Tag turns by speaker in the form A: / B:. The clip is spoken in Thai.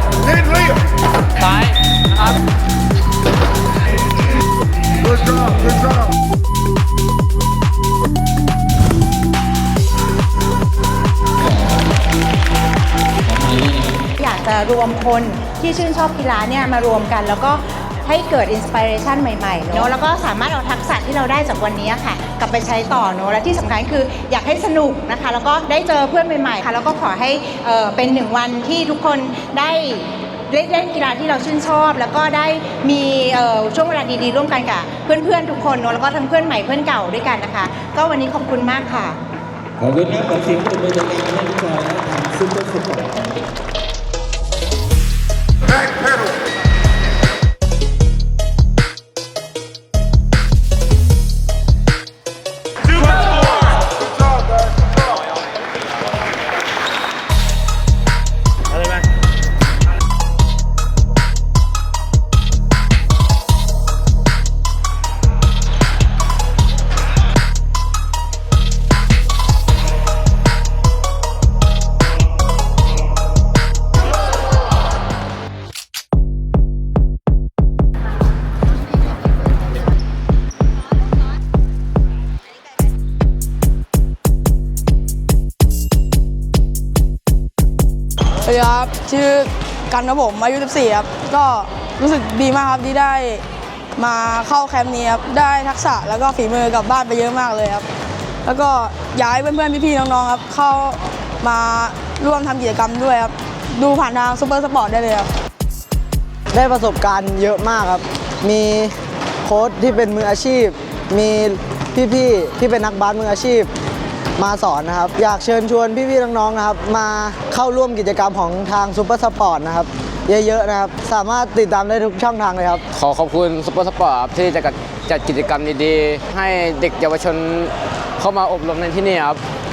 A: อยากจะรวมคนที่ชื่นชอบกีฬาเนี่ยมารวมกัน แล้วก็ให้เกิดอินสปิเรชันใหม่ๆเนอะแล้วก็สามารถเอาทักษะที่เราได้จากวันนี้ค่ะ กลับไปใช้ต่อเนอะและที่สำคัญคืออยากให้สนุกนะคะ แล้วก็ได้เจอเพื่อนใหม่ๆค่ะ แล้วก็ขอให้เเป็นหนึ่งวันที่ทุกคนได้ เล่นเล่นกีฬาที่เราชื่นชอบ แล้วก็ได้มีช่วงเวลาดีๆ ร่วมกันกับเพื่อนๆทุกคนเนาะแล้วก็ทั้งเพื่อนใหม่เพื่อนเก่าด้วยกันนะคะ ก็วันนี้ขอบคุณมากค่ะ
B: ขอบคุณครับขอเสียงปรบมือดังๆให้ทุกคนทาซุปเปอร์สปอร์ต
C: สวัสดีครับ ชื่อกันครับผมอายุ 14 ครับ ก็รู้สึกดีมากครับที่ได้มาเข้าแคมป์นี้ครับ ได้ทักษะแล้วก็ฝีมือกลับบ้านไปเยอะมากเลยครับ แล้วก็อยากให้เพื่อนๆ พี่ๆ น้องๆ ครับ เข้ามาร่วมทำกิจกรรมด้วยครับ ดูผ่านทางซูเปอร์สปอร์ตได้เลยครับ
D: ได้ประสบการณ์เยอะมากครับ มีโค้ชที่เป็นมืออาชีพ มีพี่ๆ ที่เป็นนักบาสมืออาชีพ มาสอนนะครับ อยากเชิญชวนพี่ๆน้องๆนะครับ มาเข้าร่วมกิจกรรมของทางซูเปอร์สปอร์ตนะครับ เยอะๆนะครับ สามารถติดตามได้ทุกช่องทางเลยครับ
E: ขอขอบคุณซุปเปอร์สปอร์ตครับที่จะจัดกิจกรรมดีๆ ให้เด็กเยาวชนเข้ามาอบรมในที่นี่ครับ